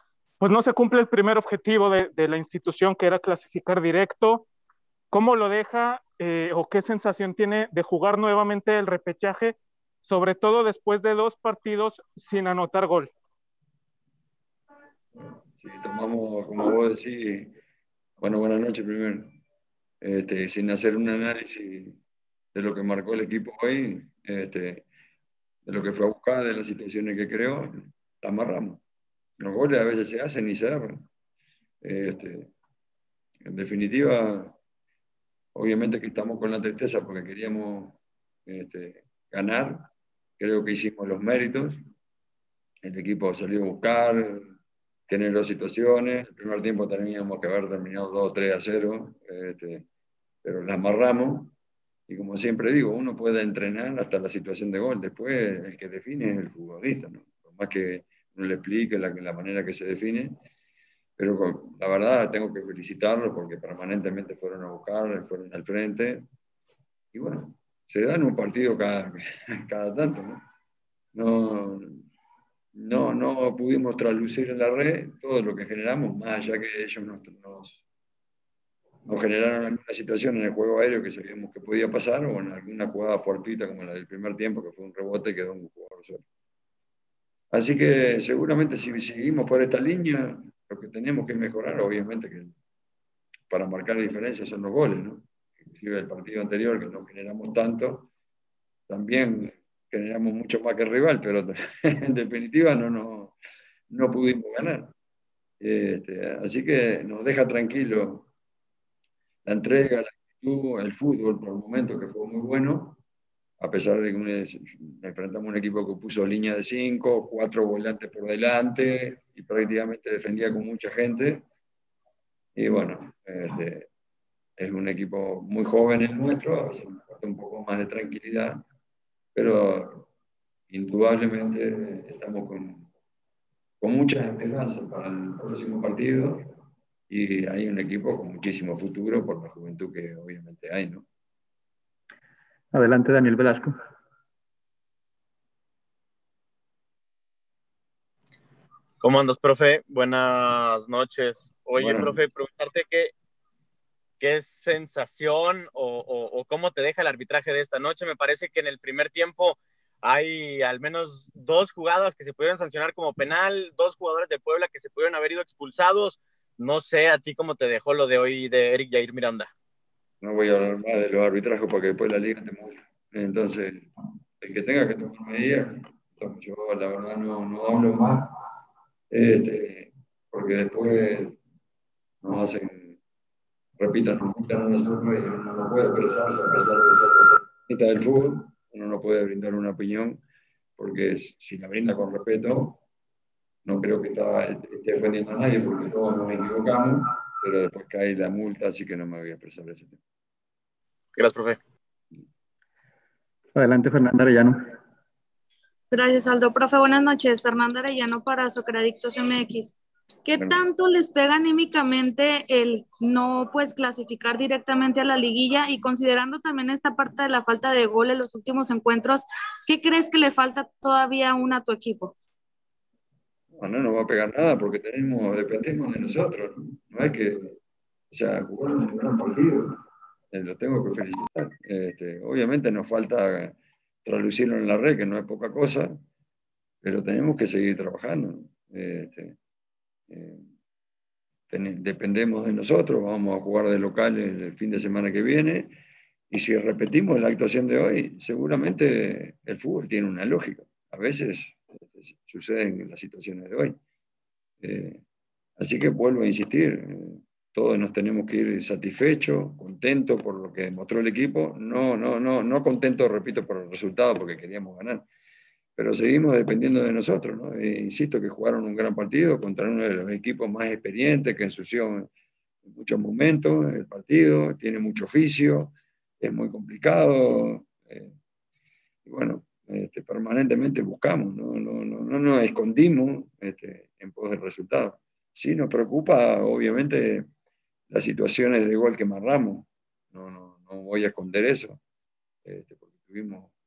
pues no se cumple el primer objetivo de, de, la institución, que era clasificar directo. ¿Cómo lo deja eh, o qué sensación tiene de jugar nuevamente el repechaje, sobre todo después de dos partidos sin anotar gol? Sí, tomamos, como vos decís, bueno, buenas noches primero, este, sin hacer un análisis de lo que marcó el equipo hoy, este, de lo que fue a buscar, de las situaciones que creó, la amarramos. Los goles a veces se hacen y se dan. Este, en definitiva, obviamente que estamos con la tristeza porque queríamos este, ganar. Creo que hicimos los méritos. El equipo salió a buscar, generó situaciones. El primer tiempo teníamos que haber terminado 2-3 a 0, este, pero la amarramos. Y como siempre digo, uno puede entrenar hasta la situación de gol, después el que define es el futbolista, ¿no? Más que no le explique la, la manera que se define, pero la verdad tengo que felicitarlos porque permanentemente fueron a buscar, fueron al frente, y bueno, se dan un partido cada, cada tanto, ¿no? No, no, pudimos traslucir en la red todo lo que generamos, más allá que ellos nos, nos generaron alguna situación en el juego aéreo que sabíamos que podía pasar o en alguna jugada fortuita como la del primer tiempo, que fue un rebote y quedó un jugador solo. Así que seguramente si seguimos por esta línea, lo que tenemos que mejorar, obviamente, que para marcar la diferencia son los goles, ¿no? Inclusive el partido anterior, que no generamos tanto, también generamos mucho más que el rival, pero en definitiva no, no, no pudimos ganar. Este, así que nos deja tranquilo la entrega, la actitud, el fútbol por el momento que fue muy bueno, a pesar de que enfrentamos un equipo que puso línea de cinco, cuatro volantes por delante y prácticamente defendía con mucha gente. Y bueno, este, es un equipo muy joven el nuestro, un poco más de tranquilidad, pero indudablemente estamos con, con muchas esperanzas para el próximo partido y hay un equipo con muchísimo futuro por la juventud que obviamente hay, ¿no? Adelante, Daniel Velasco. ¿Cómo andas, profe? Buenas noches. Oye, bueno. profe, preguntarte qué, qué sensación o, o, o, cómo te deja el arbitraje de esta noche. Me parece que en el primer tiempo hay al menos dos jugadas que se pudieron sancionar como penal, dos jugadores de Puebla que se pudieron haber ido expulsados. No sé a ti cómo te dejó lo de hoy de Eric Jair Miranda. No voy a hablar más de los arbitrajes porque después la liga te mueve. Entonces, el que tenga que tomar medidas, yo la verdad no, no hablo más, este, porque después nos hacen, repitan, nos quitan a nosotros y uno no puede expresarse a pesar de ser protagonista del fútbol, uno no puede brindar una opinión, porque si la brinda con respeto, no creo que esté defendiendo a nadie porque todos nos equivocamos, pero después cae la multa, así que no me voy a expresar ese tema. Gracias, profe. Adelante, Fernanda Arellano. Gracias, Aldo. Profe, buenas noches. Fernanda Arellano para Socradictos MX. ¿Qué tanto les pega anímicamente el no pues clasificar directamente a la liguilla y considerando también esta parte de la falta de gol en los últimos encuentros, ¿qué crees que le falta todavía aún a tu equipo? No nos va a pegar nada porque tenemos, dependemos de nosotros. No hay que, o sea, jugar un gran partido. Eh, lo tengo que felicitar. Este, obviamente nos falta traducirlo en la red, que no es poca cosa, pero tenemos que seguir trabajando. Este, eh, dependemos de nosotros, vamos a jugar de local el, el fin de semana que viene. Y si repetimos la actuación de hoy, seguramente el fútbol tiene una lógica. A veces suceden en las situaciones de hoy. Eh, así que vuelvo a insistir, eh, todos nos tenemos que ir satisfechos, contentos por lo que demostró el equipo, no, no, no, no contentos, repito, por el resultado porque queríamos ganar, pero seguimos dependiendo de nosotros. ¿no? E insisto que jugaron un gran partido contra uno de los equipos más experientes que ensució en muchos momentos el partido, tiene mucho oficio, es muy complicado. Eh, y bueno, este, permanentemente buscamos, no, no, no, no nos escondimos este, en pos del resultado. Sí nos preocupa, obviamente, las situaciones de gol que amarramos, no, no, no voy a esconder eso, este, porque tuvimos